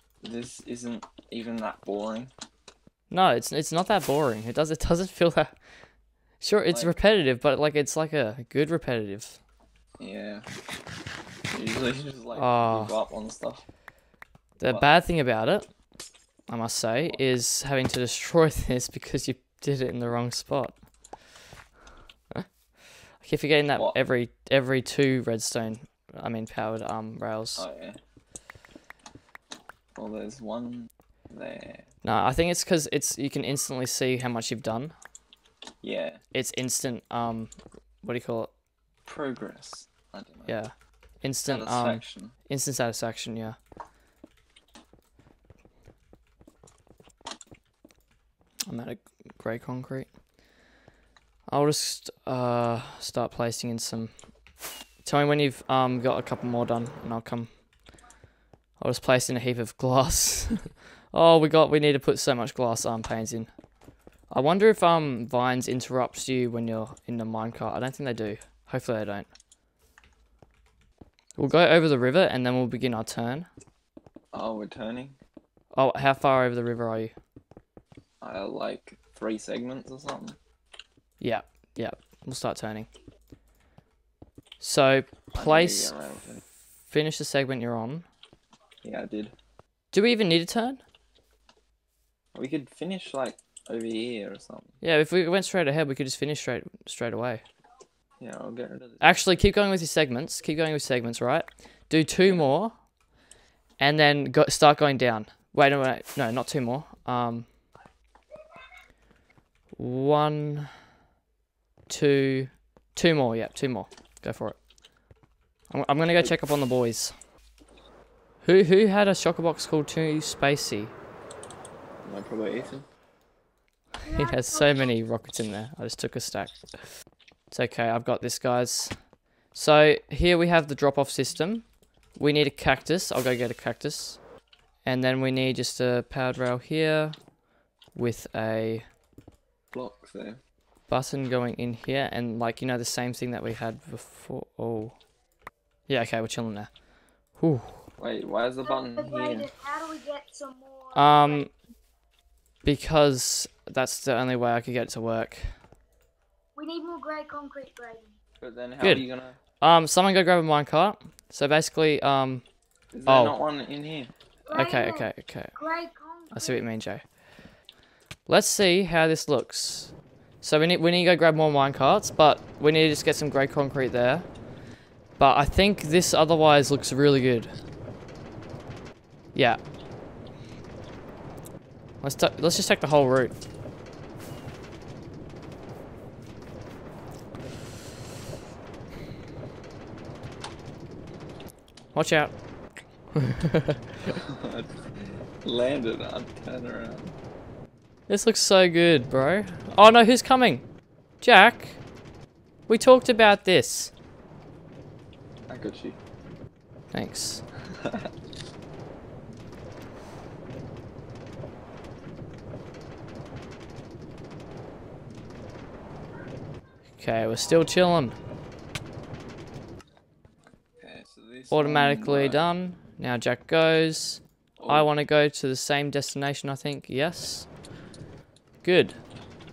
this isn't even that boring. No, it's it's not that boring. It does it doesn't feel that. Sure, it's like, repetitive, but like it's like a good repetitive. Yeah. Usually just like oh. give up on stuff. The but. bad thing about it, I must say, is having to destroy this because you did it in the wrong spot. I keep forgetting that what? every every two redstone, I mean powered um rails. Oh yeah. Well, there's one there. No, I think it's because it's you can instantly see how much you've done. Yeah. It's instant. Um, what do you call it? Progress. I don't know. Yeah. Instant um, satisfaction. um instant satisfaction, yeah. I'm at a grey concrete. I'll just uh start placing in some tell me when you've um got a couple more done and I'll come I'll just place in a heap of glass. oh we got we need to put so much glass um panes in. I wonder if um vines interrupts you when you're in the minecart. I don't think they do. Hopefully they don't. We'll go over the river and then we'll begin our turn. Oh, we're turning? Oh, how far over the river are you? Uh, like three segments or something. Yeah, yeah. We'll start turning. So, place, get around to it. finish the segment you're on. Yeah, I did. Do we even need a turn? We could finish like over here or something. Yeah, if we went straight ahead, we could just finish straight straight away. Yeah, I'll get rid of this. Actually, keep going with your segments. Keep going with segments, right? Do two more, and then go, start going down. Wait, no, wait, no, not two more. Um, one, two, two more. Yep, two more. Go for it. I'm, I'm gonna go check up on the boys. Who who had a shulker box called Too Spacey? No, probably Ethan. He has so many rockets in there. I just took a stack. It's okay, I've got this, guys. So, here we have the drop-off system. We need a cactus. I'll go get a cactus. And then we need just a powered rail here with a block there. button going in here. And, like, you know, the same thing that we had before. Oh. Yeah, okay, we're chilling there. Whew. Wait, why is the button here? how do we get some more? Um, because that's the only way I could get it to work. We need more grey concrete, Braden. But then how Good. are you gonna? Um, someone go grab a minecart. So basically, um, Is there Oh. not one in here? okay, okay, okay. Grey concrete. I see what you mean, Jay. Let's see how this looks. So we need we need to go grab more minecarts, but we need to just get some grey concrete there. But I think this otherwise looks really good. Yeah. Let's ta- let's just take the whole route. Watch out. Landed. I turned around. This looks so good, bro. Oh no, who's coming? Jack? We talked about this. I got you. Thanks. Okay, we're still chilling. Okay, so this one Automatically done. Now Jack goes. I Oh, want to go to the same destination, I think. Yes. Good.